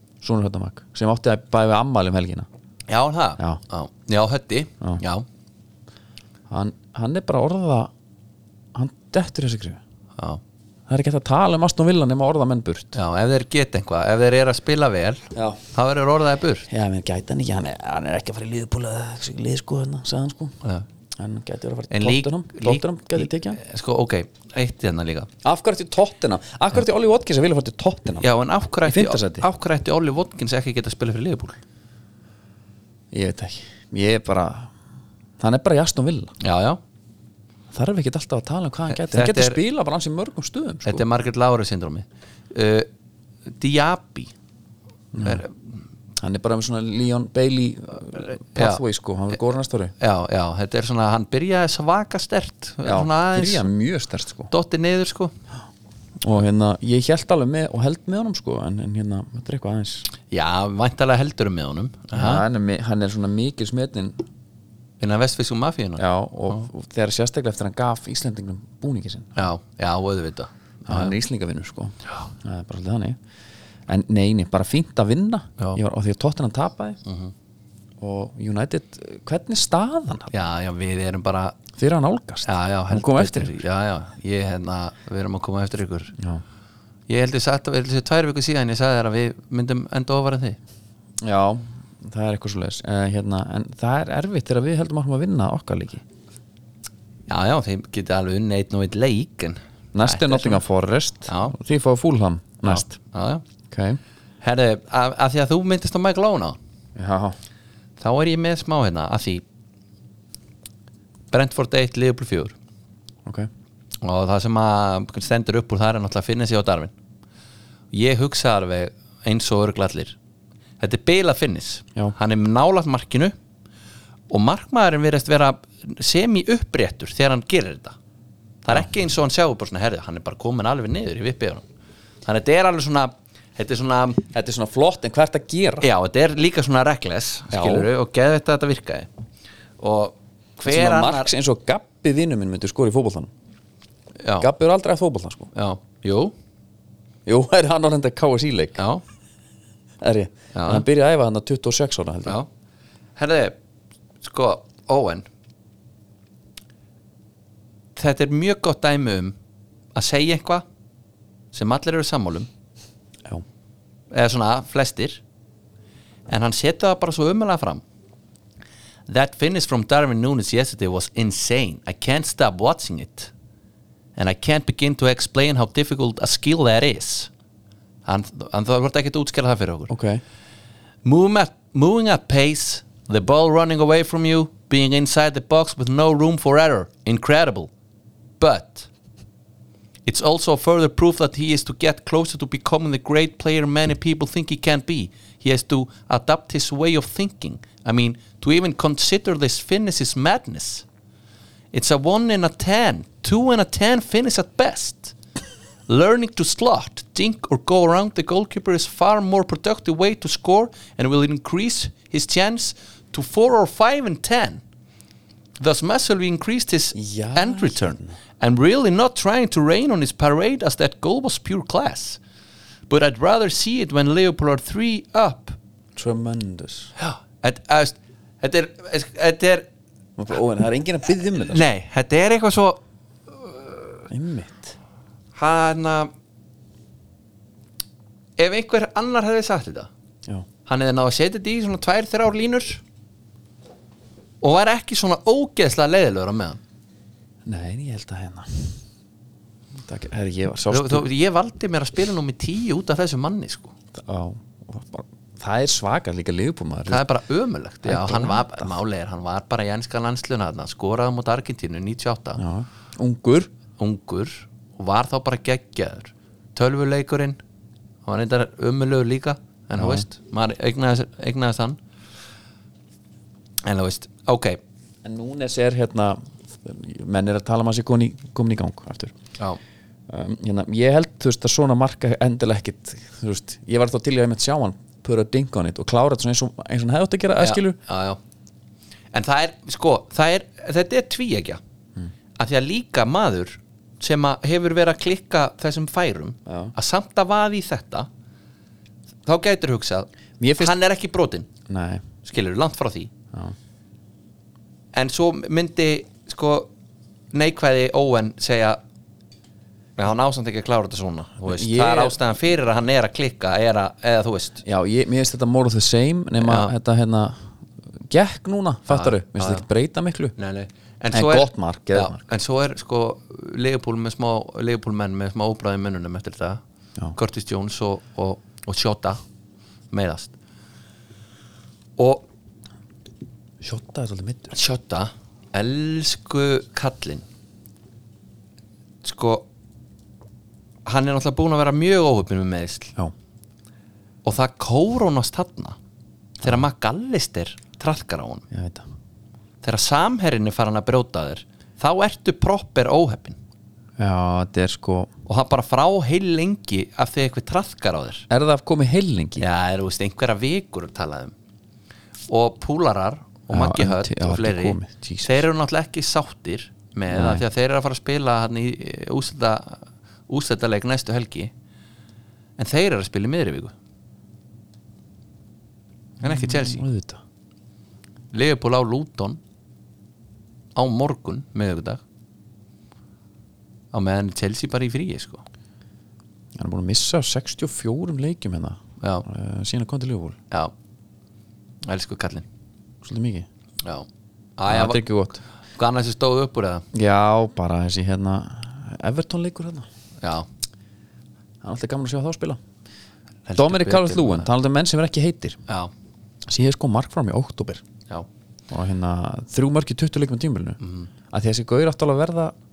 Sónur Höttamak sem átti að bæði ammali um helgina Já, það Já. já, já hötti Já. Já, hann, hann er bara að orða hann dettur þessi krifu já, það er ekki hægt að tala um Aston Villa nema að orða menn burt já, ef þeir geta eitthvað, ef þeir eru að spila vel Já. Það verður orðaði burt já, menn gæti hann ekki, hann er, hann er ekki að fara í liðbúla lið sko, hérna, sagði hann sko Já. hann gæti verið að fara En í lík- Tottenham lík- Tottenham gæti tekið hann Sko, ok, eitt hérna líka af hverju til Tottenham, af hverju til Ollie Watkins að vilja fara til Tottenham Já, en af Í hverju fimmta ætti- sæti. af hverju ætti Olli Watkins ekki geta að spila fyrir Liverpool? ég veit ekki, ég er bara hann er bara í Aston Villa Já, já, sko. þarf ekki alltaf að tala um hvað hann gæti Þetta hann gæti er- spila bara hans í mörgum stöðum sko. þetta er Margaret Laura syndromi uh, Diaby er, hann er bara með svona Leon Bailey uh, pathway sko, hann er góður næstari Já, já, þetta er svona, hann byrjaði svaka stert já, svona aðeins, byrja mjög stert sko dotti niður sko og hérna, ég held alveg með og held með honum sko, en, en hérna, þetta er eitthvað aðeins Já, væntalega heldurum með honum hann er, mi- hann er svona mikil smetnin innan vestfísku mafíuna já, og, og þegar sérstaklega eftir hann gaf Íslendingum búningi sinn já, já, auðvitað hann er íslingavinnur sko það er bara svolítið þannig en neini, bara fínt að vinna Já. Ég var, og því að tóttina tapaði og United, eh, hvernig staðan já, já, við erum bara þeir eru að nálgast já, já, hún kom eftir betur. já, já, ég, hérna, við erum að koma eftir ykkur já. ég heldur satt, við heldur sér tvær viku síðan ég sagði þér að við myndum enda ofar en þið já, það er eitthvað svo leis hérna, en það er erfitt þegar við heldum áfram að vinna okkar líki já, já, þið getið alveg unni einn og einn leik en næst er Nottingham Forest Já. og því fáið Fúlham næst já, já, ok, herðu, af, af því að þú myndist á Michael Óna já, þá er ég með smá hérna af því Brentford 1, Liverpool 4 ok og það sem að stendur upp úr þar er náttúrulega að finna sig á darfin ég hugsa alveg eins og örglallir þetta er bila finnis Já. hann er nálað markinu og markmaðurinn verðist vera semi uppréttur þegar hann gerir þetta það er ekki eins og hann sjáu bara svona herði hann er bara komin alveg niður í vippiðunum þannig að þetta er alveg svona þetta er svona þetta er svona flott en hvað er þetta að gera já, þetta er líka svona reckless Já. skilur og geði þetta þetta virkaði og hver svona annar marks eins og Gabbi vinnu minn myndi skora í fótboltan já, Gabbi er aldrei að fótboltan sko já, jú, Jú, er hann á reynda KSI leik já er ég, Já. en hann byrjaði að æfa hann að 26 ára held ég Já, herði sko, Owen þetta er mjög gott dæmi um að segja eitthvað sem allir eru sammálum Já. eða svona flestir en hann setur það bara svo umjölega fram That finish from Darwin Nunes yesterday was insane I can't stop watching it and I can't begin to explain how difficult a skill that is hann, hann það voru ekkert að útskjala það fyrir okkur Ok, Moving at, moving at pace, the ball running away from you, being inside the box with no room for error. Incredible. But it's also further proof that he is to get closer to becoming the great player many people think he can be. He has to adapt his way of thinking. I mean, to even consider this finish is madness. It's a 1 in a 10, 2 in a 10 finish at best. Learning to slot, dink, or go around the goalkeeper is far more productive way to score and will increase his chance to 4 or 5 in 10. Thus massively increased his Ja, end return. I'm really not trying to rain on his parade as that goal was pure class. But I'd rather see it when Leopold are 3 up. tremendous Þetta þetta- þetta er, þetta er, Ó, en það er enginn að byggja um þetta sko. nei, þetta er eitthvað svo Einmitt hann að ef einhver annar hefði sagt þetta Já, hann hefði náð að setja þetta í svona tvær, þrjár línur og var ekki svona ógeðslega leiðilegur á meðan nei, ég held að hérna Takk, herri, ég var þú, sástu þú, ég valdi mér að spila númi tíu út af þessu manni sko. á, bara, Það er svakar líka liðbúmaður það er bara ömulegt Já, Það er hann var, máli er, hann var bara í ennska landsluna þarna, skoraði mot Argentínu 98 Já, ungur ungur og var þá bara geggjaður tölvuleikurinn hann var reyndar ömulugur líka en þú veist, maður eignaðist, eignaðist hann en þú veist, ok En núnes er hérna menn er að tala maður sér komin í, komin í gang aftur já, um, hérna, ég held þú veist að svona marka endilega ekkit þú veist, ég var þá til í að ég með sjá hann pura ding on it og klára þetta svona eins og, eins og hann hefði átt að gera aðskilu já, já, já. en það er, sko, það er þetta er tvíegja Mm. af því að líka maður sem að hefur verið að klikka þessum færum Já. að samt að vaði í þetta þá gætur hugsað Mér finnst- hann er ekki brotinn nei, skilur, langt frá því Já. en svo myndi sko neikvæði Owen segja "Nei, hann ásamt ekki að klára þetta svona þú veist, Ég- það er ástæðan fyrir að hann er að klikka er að, eða þú veist já, ég, mér finnst þetta more of the same nema Já. þetta hérna gekk núna, fattaru, mér finnst já, þetta ekki breyta miklu nei, nei. En svo er- gott mark, geðið Já, mark. en svo er sko legupúl með smá legupúlmenn með smá óbræði mönnunum eftir Já. þetta Curtis Jones og, og, og Shota meðast og Sjóta er svolítið mittur Sjötta Elsku kallinn Sko Hann er náttúrulega búinn að vera mjög óhupin með meðsl já, Og það kórónast þarna Þegar McAllister trallkar á hann ég veit það Þegar samherrin er farin að brjóta þér Þá ertu proper óhupin já, þetta er sko, Og það bara frá heil lengi Af því eitthvað trallkar á þér er það komið heilingi Já, er þú veist, einhverja vikur talaðum Og púlarar og Já, Maggi en Hött til- já, og þetta er fleiri komið, Jesus. Þeir eru náttúrulega ekki sáttir með Nei. það því að þeir eru að fara að spila hann í úslita ústættaleik eh, næstu helgi en þeir eru að spila í miðri viku en ekki Chelsea Auðvitað. Liverpool á Luton á morgun miðvikudag á meðan er Chelsea bara í fríi sko hann er búin að missa af 64 leikjum hérna já, uh, síðan að koma til Liverpool já elsku kallinn svolítið mikið já, það Æja, er ekki gott hvað annars er stóð upp úr eða já, bara þessi hérna Everton leikur hérna já, það er alltaf gaman að sjá þá spila heldur Dominic betur. Calvert-Lewin, það er alltaf um menn sem er ekki heitir já, síðan sko mark fram í oktober já, og hérna þrjú mörg í 20 leikum tímbilinu Mhm. mm. að þessi gauður átt alveg að verða